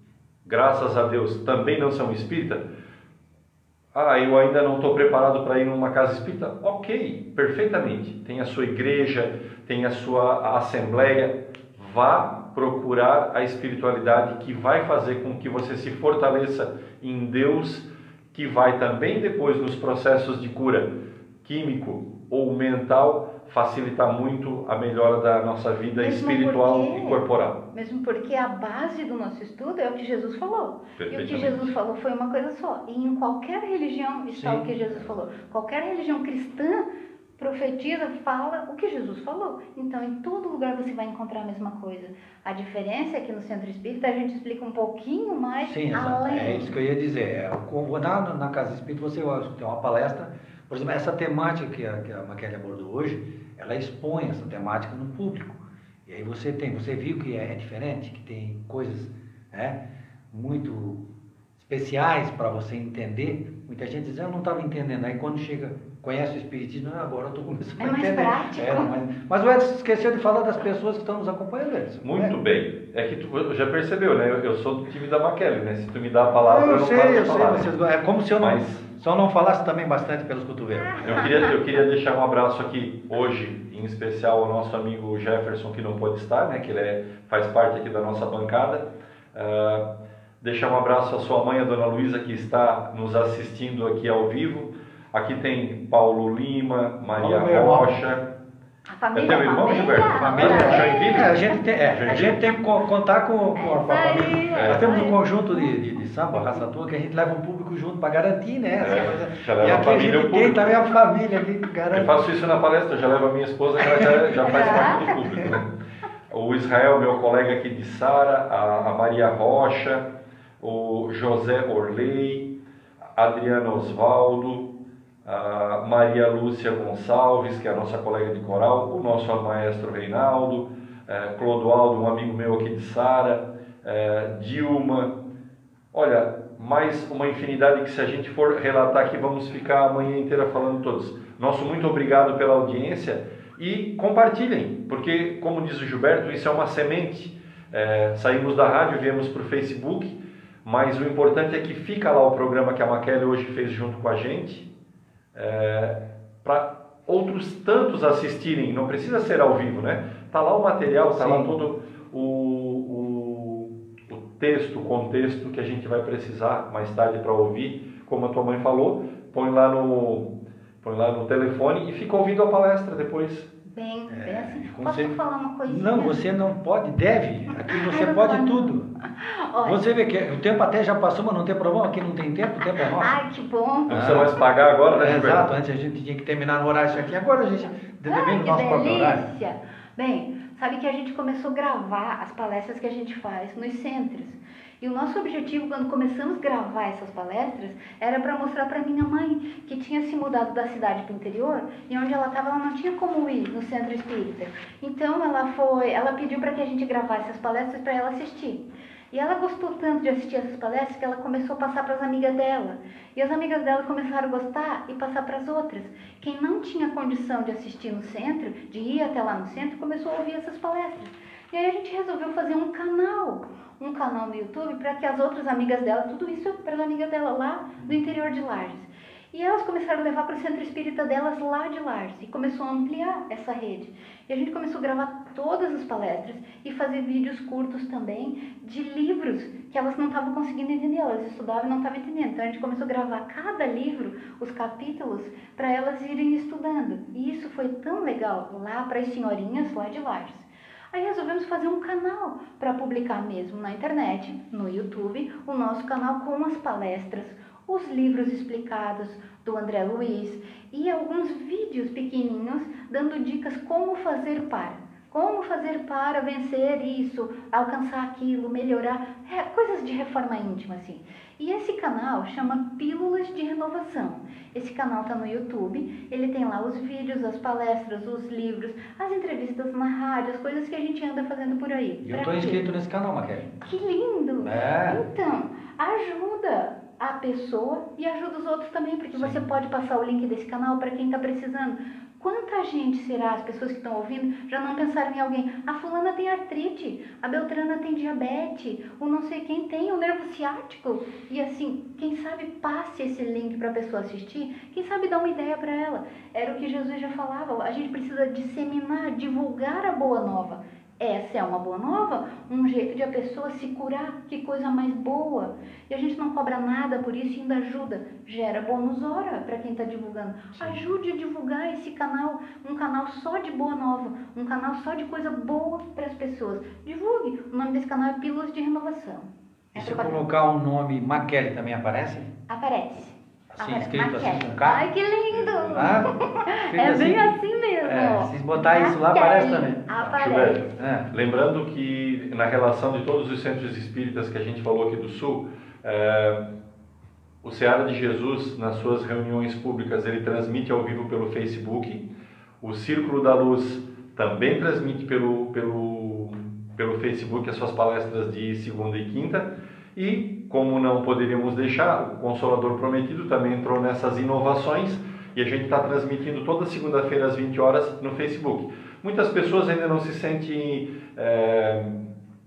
graças a Deus, também não são espírita. Ah, eu ainda não estou preparado para ir numa casa espírita. Ok, perfeitamente. Tem a sua igreja, tem a sua assembleia. Vá procurar a espiritualidade que vai fazer com que você se fortaleça em Deus, que vai também depois nos processos de cura químico ou mental facilitar muito a melhora da nossa vida Mesmo espiritual porque- e corporal. Mesmo porque a base do nosso estudo é o que Jesus falou. E o que. Jesus falou foi uma coisa só. E em qualquer religião está Sim. o que Jesus falou. Qualquer religião cristã profetiza, fala o que Jesus falou. Então, em todo lugar você vai encontrar a mesma coisa. A diferença é que no centro espírita a gente explica um pouquinho mais Sim, além. É isso que eu ia dizer. É, na, na Casa Espírita você tem uma palestra, por exemplo, essa temática que a, que a abordou hoje, ela expõe essa temática no público. E aí você tem, você viu que é, é diferente, que tem coisas né, muito especiais para você entender. Muita gente diz, eu não estava entendendo. Aí quando chega, conhece o Espiritismo, "Ah, agora eu estou começando É a mais entender. prático. É, mas, mas o Edson esqueceu de falar das pessoas que estão nos acompanhando. Edson. Muito É. bem. É que tu já percebeu, né? Eu, eu sou do time da Maquele, né? Se tu me dá a palavra, eu, eu não sei, eu sei, né? vocês, é como se eu não, Mas- se eu não falasse também bastante pelos cotovelos. Eu queria, eu queria deixar um abraço aqui hoje, em especial ao nosso amigo Jefferson, que não pode estar, né? Que ele é- faz parte aqui da nossa bancada. Ah, deixar um abraço à sua mãe, a dona Luísa, que está nos assistindo aqui ao vivo. Aqui tem Paulo Lima, Maria Paulo. Rocha. A família, É teu irmão, família, Gilberto? Família. Joinville? É, a gente tem, é, a gente tem que co- contar com, com a, com a família. é. Nós temos um conjunto de, de, de samba, raça tua, que a gente leva um público junto para garantir, né? essa É, coisa. já leva e a aqui a família o gente tem público. também a família aqui que Eu garante. faço isso na palestra, eu já levo a minha esposa, que ela já, já faz parte do público. Né? O Israel, meu colega aqui de Sara, a, a Maria Rocha, o José Orley, Adriano Osvaldo, a Maria Lúcia Gonçalves, que é a nossa colega de coral, o nosso maestro Reinaldo, eh, Clodoaldo, um amigo meu aqui de Sara, eh, Dilma, Olha, mais uma infinidade que se a gente for relatar aqui, vamos ficar a manhã inteira falando todos. Nosso muito obrigado pela audiência e compartilhem, porque, como diz o Gilberto, isso é uma semente. É, saímos da rádio, viemos para o Facebook, mas o importante é que fica lá o programa que a Maquele hoje fez junto com a gente, para outros tantos assistirem, não precisa ser ao vivo, né? Tá lá o material, tá lá todo o, o, o texto, o contexto que a gente vai precisar mais tarde para ouvir, como a tua mãe falou, põe lá no põe lá no telefone e fica ouvindo a palestra depois. Bem, bem É, assim. com Posso falar uma coisinha? Não, você não pode, deve. Aqui você Ai, pode pode. tudo. Olha, Você vê que o tempo até já passou, mas não tem problema. Aqui não tem tempo, o tempo é nosso. Ai, que bom. Não precisa mais pagar agora, né, exato, antes a gente tinha que terminar no horário isso aqui. Agora a gente Ai, devemos que nosso próprio horário. delícia. Bem, sabe que a gente começou a gravar as palestras que a gente faz nos centros. E o nosso objetivo, quando começamos a gravar essas palestras, era para mostrar para minha mãe, que tinha se mudado da cidade para o interior, e onde ela estava, ela não tinha como ir no centro espírita. Então, ela foi, ela pediu para que a gente gravasse as palestras para ela assistir. E ela gostou tanto de assistir essas palestras que ela começou a passar para as amigas dela. E as amigas dela começaram a gostar e passar para as outras. Quem não tinha condição de assistir no centro, de ir até lá no centro, começou a ouvir essas palestras. E aí a gente resolveu fazer um canal, um canal no YouTube para que as outras amigas dela, tudo isso para as amigas dela lá do interior de Lages. E elas começaram a levar para o centro espírita delas lá de Lages e começou a ampliar essa rede. E a gente começou a gravar todas as palestras e fazer vídeos curtos também de livros que elas não estavam conseguindo entender, elas estudavam e não estavam entendendo. Então a gente começou a gravar cada livro, os capítulos, para elas irem estudando. E isso foi tão legal lá para as senhorinhas lá de Lages. Aí resolvemos fazer um canal para publicar mesmo na internet, no YouTube, o nosso canal com as palestras, os livros explicados do André Luiz e alguns vídeos pequenininhos dando dicas como fazer para. Como fazer para vencer isso, alcançar aquilo, melhorar, é, coisas de reforma íntima, assim. E esse canal chama Pílulas de Renovação. Esse canal está no YouTube, ele tem lá os vídeos, as palestras, os livros, as entrevistas na rádio, as coisas que a gente anda fazendo por aí. E eu estou inscrito nesse canal, Maquete. Que lindo! É. Então, ajuda a pessoa e ajuda os outros também, porque Sim. você pode passar o link desse canal para quem está precisando. Quanta gente será, as pessoas que estão ouvindo, já não pensaram em alguém? A fulana tem artrite, a Beltrana tem diabetes, o não sei quem tem o nervo ciático. E assim, quem sabe passe esse link para a pessoa assistir, quem sabe dá uma ideia para ela. Era o que Jesus já falava, a gente precisa disseminar, divulgar a boa nova. Essa é uma boa nova, um jeito de a pessoa se curar, que coisa mais boa. E a gente não cobra nada por isso e ainda ajuda. Gera bônus hora para quem está divulgando. Sim. Ajude a divulgar esse canal, um canal só de boa nova, um canal só de coisa boa para as pessoas. Divulgue. O nome desse canal é Pílulas de Renovação. E se eu colocar o nome Maquele também aparece? Aparece. Assim, escrito assim com K? Ai, que lindo! Ah, é assim, bem assim mesmo. É, se botar isso lá, aparece também. Aparece. É. Lembrando que na relação de todos os centros espíritas que a gente falou aqui do Sul, é, o Seara de Jesus, nas suas reuniões públicas, ele transmite ao vivo pelo Facebook. O Círculo da Luz também transmite pelo, pelo, pelo Facebook as suas palestras de segunda e quinta. E, como não poderíamos deixar, o Consolador Prometido também entrou nessas inovações e a gente está transmitindo toda segunda-feira às 20 horas no Facebook. Muitas pessoas ainda não se sentem. É,